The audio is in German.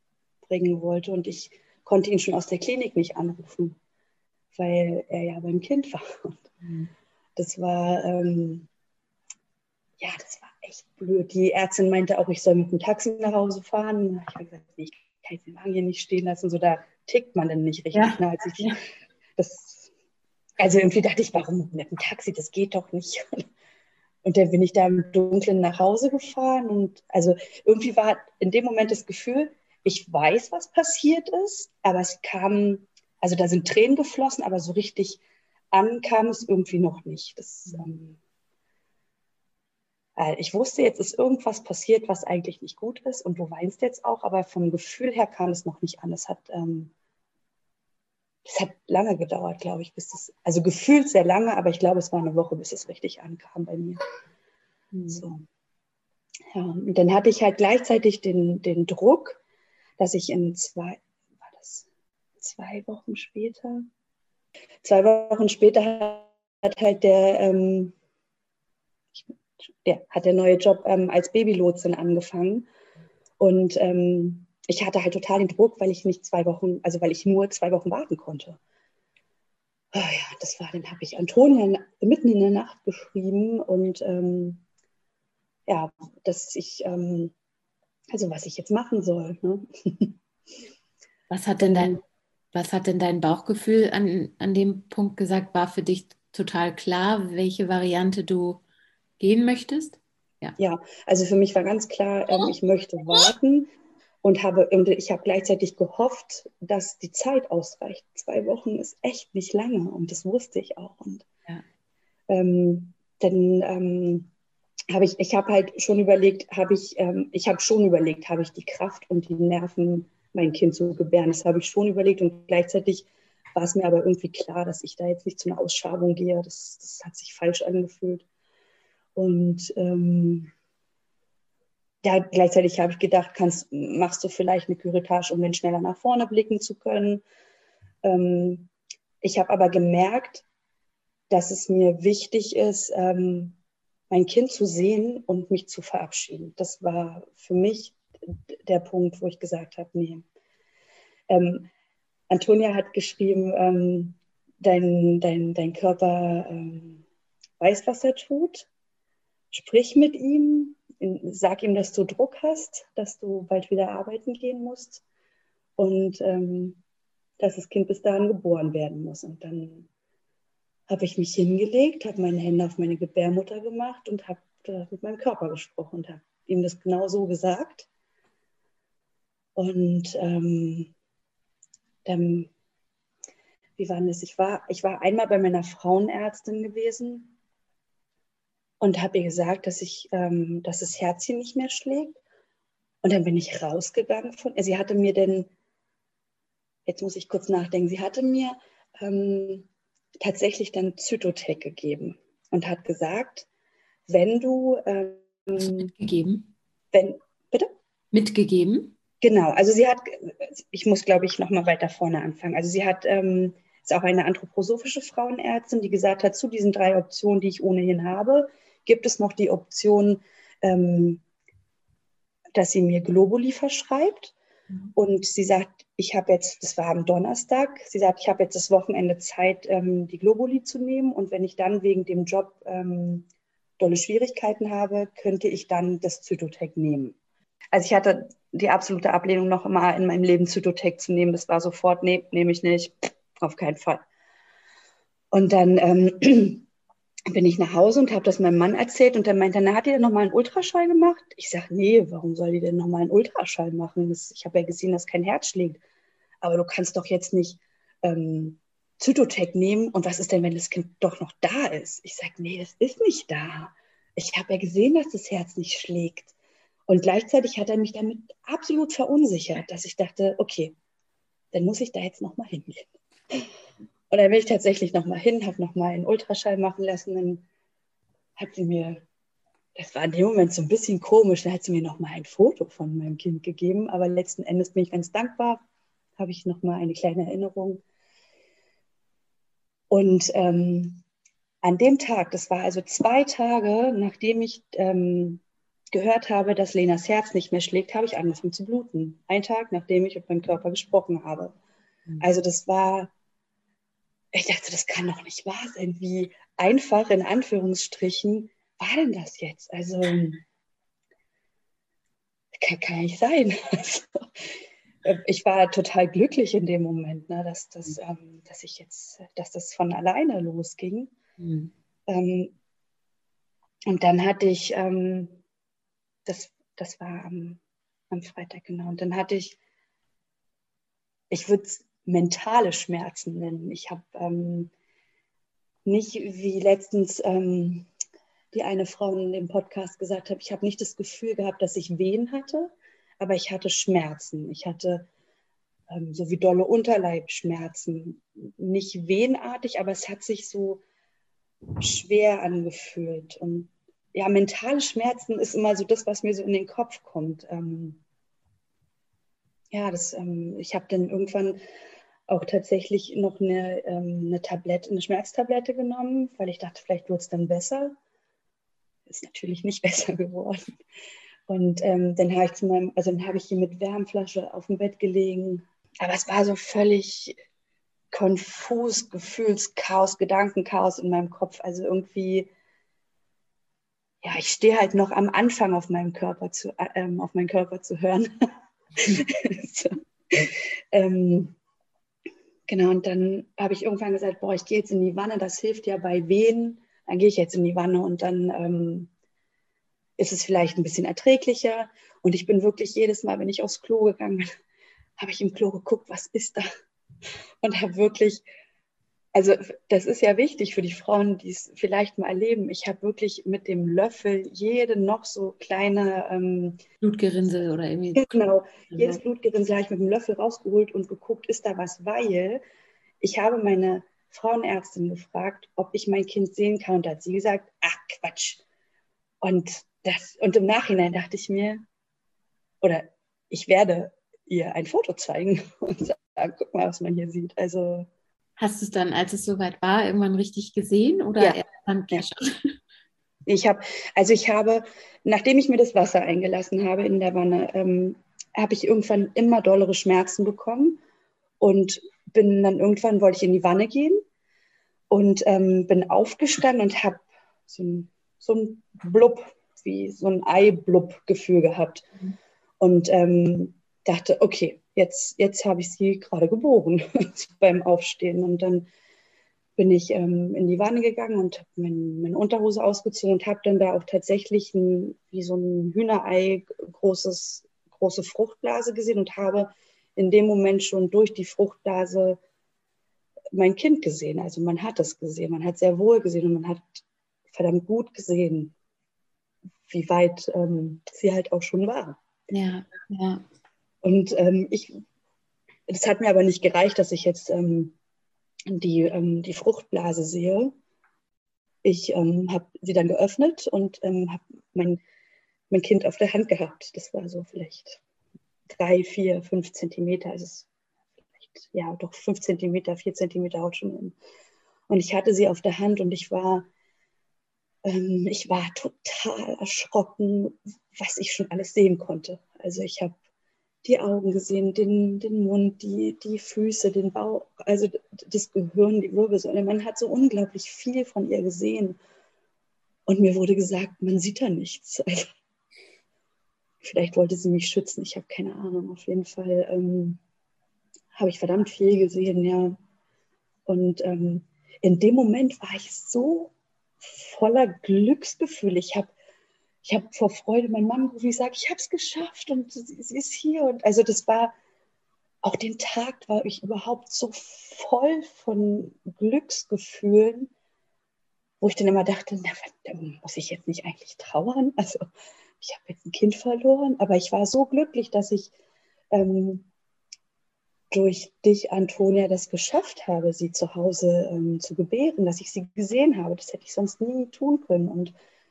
bringen wollte. Und ich konnte ihn schon aus der Klinik nicht anrufen, weil er ja beim Kind war. Und mhm. das war, ähm, ja, das war echt blöd. Die Ärztin meinte auch, ich soll mit dem Taxi nach Hause fahren. Ich habe gesagt, nee, ich kann den Wagen hier nicht stehen lassen. So, da tickt man dann nicht richtig. Ja. Ne, als ich, das, also irgendwie dachte ich, warum mit dem Taxi? Das geht doch nicht. Und dann bin ich da im Dunkeln nach Hause gefahren. Und also irgendwie war in dem Moment das Gefühl, ich weiß, was passiert ist, aber es kam, also da sind Tränen geflossen, aber so richtig ankam es irgendwie noch nicht. Das, ähm, äh, ich wusste, jetzt ist irgendwas passiert, was eigentlich nicht gut ist und du weinst jetzt auch, aber vom Gefühl her kam es noch nicht an. Es hat, ähm, es hat lange gedauert, glaube ich, bis es, also gefühlt sehr lange, aber ich glaube, es war eine Woche, bis es richtig ankam bei mir. Mhm. So. Ja, und dann hatte ich halt gleichzeitig den, den Druck, dass ich in zwei, war das zwei Wochen später? Zwei Wochen später hat halt der, ähm, der hat der neue Job ähm, als Babylotsin angefangen. Und ähm, ich hatte halt total den Druck, weil ich nicht zwei Wochen, also weil ich nur zwei Wochen warten konnte. Oh ja, das war, dann habe ich Antonia mitten in der Nacht geschrieben und ähm, ja, dass ich, ähm, also was ich jetzt machen soll. Ne? Was hat denn dein, was hat denn dein Bauchgefühl an, an dem Punkt gesagt? War für dich total klar, welche Variante du gehen möchtest? Ja, ja also für mich war ganz klar, ähm, ich möchte warten und habe und ich habe gleichzeitig gehofft, dass die Zeit ausreicht. Zwei Wochen ist echt nicht lange und das wusste ich auch. Und ja. ähm, dann ähm, habe ich, ich habe halt schon überlegt, habe ich, ähm, ich habe schon überlegt, habe ich die Kraft und die Nerven, mein Kind zu gebären. Das habe ich schon überlegt und gleichzeitig war es mir aber irgendwie klar, dass ich da jetzt nicht zu einer Ausschabung gehe. Das, das hat sich falsch angefühlt. Und ähm, ja, gleichzeitig habe ich gedacht, kannst, machst du vielleicht eine Curettage, um dann schneller nach vorne blicken zu können. Ähm, ich habe aber gemerkt, dass es mir wichtig ist, ähm, mein Kind zu sehen und mich zu verabschieden. Das war für mich der Punkt, wo ich gesagt habe, nee. Ähm, Antonia hat geschrieben, ähm, dein, dein, dein Körper ähm, weiß, was er tut. Sprich mit ihm, sag ihm, dass du Druck hast, dass du bald wieder arbeiten gehen musst und ähm, dass das Kind bis dahin geboren werden muss. Und dann habe ich mich hingelegt, habe meine Hände auf meine Gebärmutter gemacht und habe mit meinem Körper gesprochen und habe ihm das genau so gesagt. Und ähm, dann, wie war das? Ich war, ich war einmal bei meiner Frauenärztin gewesen und habe ihr gesagt, dass ich, ähm, dass das Herzchen nicht mehr schlägt. Und dann bin ich rausgegangen von. Sie hatte mir denn, jetzt muss ich kurz nachdenken, sie hatte mir ähm, tatsächlich dann Zytotec gegeben und hat gesagt, wenn du ähm, mitgegeben, wenn bitte mitgegeben, genau. Also sie hat, ich muss glaube ich noch mal weiter vorne anfangen. Also sie hat ähm, ist auch eine anthroposophische Frauenärztin, die gesagt hat, zu diesen drei Optionen, die ich ohnehin habe, gibt es noch die Option, ähm, dass sie mir Globuli verschreibt. Mhm. Und sie sagt, ich habe jetzt, das war am Donnerstag, sie sagt, ich habe jetzt das Wochenende Zeit, ähm, die Globuli zu nehmen. Und wenn ich dann wegen dem Job ähm, dolle Schwierigkeiten habe, könnte ich dann das Zytotec nehmen. Also ich hatte die absolute Ablehnung noch immer in meinem Leben Zytotec zu nehmen. Das war sofort, nee, nehme ich nicht, auf keinen Fall. Und dann ähm, bin ich nach Hause und habe das meinem Mann erzählt und der meinte, na, hat die denn nochmal einen Ultraschall gemacht? Ich sage, nee, warum soll die denn nochmal einen Ultraschall machen? Das, ich habe ja gesehen, dass kein Herz schlägt. Aber du kannst doch jetzt nicht ähm, Zytotec nehmen und was ist denn, wenn das Kind doch noch da ist? Ich sage, nee, das ist nicht da. Ich habe ja gesehen, dass das Herz nicht schlägt. Und gleichzeitig hat er mich damit absolut verunsichert, dass ich dachte, okay, dann muss ich da jetzt nochmal hingehen. Und dann bin ich tatsächlich nochmal hin, habe nochmal einen Ultraschall machen lassen. Dann hat sie mir, das war in dem Moment so ein bisschen komisch, dann hat sie mir nochmal ein Foto von meinem Kind gegeben. Aber letzten Endes bin ich ganz dankbar, habe ich nochmal eine kleine Erinnerung. Und ähm, an dem Tag, das war also zwei Tage, nachdem ich ähm, gehört habe, dass Lenas Herz nicht mehr schlägt, habe ich angefangen zu bluten. Ein Tag, nachdem ich mit meinem Körper gesprochen habe. Mhm. Also das war ich dachte, das kann doch nicht wahr sein. Wie einfach in Anführungsstrichen war denn das jetzt? Also kann, kann nicht sein. Also, ich war total glücklich in dem Moment, ne, dass, dass, ähm, dass ich jetzt, dass das von alleine losging. Mhm. Ähm, und dann hatte ich, ähm, das, das war am, am Freitag, genau, und dann hatte ich, ich würde es mentale Schmerzen nennen. Ich habe ähm, nicht wie letztens ähm, die eine Frau in dem Podcast gesagt hat, ich habe nicht das Gefühl gehabt, dass ich Wehen hatte, aber ich hatte Schmerzen. Ich hatte ähm, so wie dolle Unterleibschmerzen. Nicht wehenartig, aber es hat sich so schwer angefühlt. Und ja, mentale Schmerzen ist immer so das, was mir so in den Kopf kommt. Ähm, ja, das, ähm, ich habe dann irgendwann auch tatsächlich noch eine, ähm, eine Tablette, eine Schmerztablette genommen, weil ich dachte, vielleicht wird es dann besser. Ist natürlich nicht besser geworden. Und ähm, dann habe ich zu meinem, also dann habe ich hier mit Wärmflasche auf dem Bett gelegen. Aber es war so völlig konfus, Gefühlschaos, Gedankenchaos in meinem Kopf. Also irgendwie, ja, ich stehe halt noch am Anfang auf meinem Körper zu, äh, ähm, auf meinen Körper zu hören. so. ähm, Genau, und dann habe ich irgendwann gesagt, boah, ich gehe jetzt in die Wanne, das hilft ja bei Wehen. Dann gehe ich jetzt in die Wanne und dann ähm, ist es vielleicht ein bisschen erträglicher. Und ich bin wirklich jedes Mal, wenn ich aufs Klo gegangen bin, habe ich im Klo geguckt, was ist da? Und habe wirklich Also das ist ja wichtig für die Frauen, die es vielleicht mal erleben. Ich habe wirklich mit dem Löffel jede noch so kleine ähm, Blutgerinnsel oder irgendwie. Genau, jedes Blutgerinnsel habe ich mit dem Löffel rausgeholt und geguckt, ist da was, weil ich habe meine Frauenärztin gefragt, ob ich mein Kind sehen kann und da hat sie gesagt, ach Quatsch. Und, das, und im Nachhinein dachte ich mir, oder ich werde ihr ein Foto zeigen und sagen, guck mal, was man hier sieht. Also Hast du es dann, als es soweit war, irgendwann richtig gesehen oder ja. erst Ich habe, also ich habe, nachdem ich mir das Wasser eingelassen habe in der Wanne, ähm, habe ich irgendwann immer dollere Schmerzen bekommen und bin dann irgendwann wollte ich in die Wanne gehen und ähm, bin aufgestanden und habe so ein, so ein Blub, wie so ein Ei-Blub-Gefühl gehabt. Mhm. Und ähm, dachte, okay, jetzt, jetzt habe ich sie gerade geboren beim Aufstehen. Und dann bin ich ähm, in die Wanne gegangen und habe mein, meine Unterhose ausgezogen und habe dann da auch tatsächlich ein, wie so ein Hühnerei großes, große Fruchtblase gesehen und habe in dem Moment schon durch die Fruchtblase mein Kind gesehen. Also man hat es gesehen, man hat sehr wohl gesehen und man hat verdammt gut gesehen, wie weit ähm, sie halt auch schon war. Ja, ja. Und ähm, ich, das hat mir aber nicht gereicht, dass ich jetzt ähm, die, ähm, die Fruchtblase sehe. Ich ähm, habe sie dann geöffnet und ähm, habe mein, mein Kind auf der Hand gehabt. Das war so vielleicht drei, vier, fünf Zentimeter. Also vielleicht, ja, doch fünf Zentimeter, vier Zentimeter Haut schon in. Und ich hatte sie auf der Hand und ich war, ähm, ich war total erschrocken, was ich schon alles sehen konnte. Also ich habe die Augen gesehen, den, den Mund, die, die Füße, den Bauch, also das Gehirn, die Wirbelsäule. Man hat so unglaublich viel von ihr gesehen. Und mir wurde gesagt, man sieht da nichts. Also, vielleicht wollte sie mich schützen, ich habe keine Ahnung. Auf jeden Fall ähm, habe ich verdammt viel gesehen, ja. Und ähm, in dem Moment war ich so voller Glücksgefühl. Ich habe ich habe vor Freude meinen Mann gerufen, ich sage, ich habe es geschafft und sie, sie ist hier. Und also das war, auch den Tag war ich überhaupt so voll von Glücksgefühlen, wo ich dann immer dachte, na, muss ich jetzt nicht eigentlich trauern? Also ich habe jetzt ein Kind verloren, aber ich war so glücklich, dass ich ähm, durch dich, Antonia, das geschafft habe, sie zu Hause ähm, zu gebären, dass ich sie gesehen habe. Das hätte ich sonst nie tun können. Und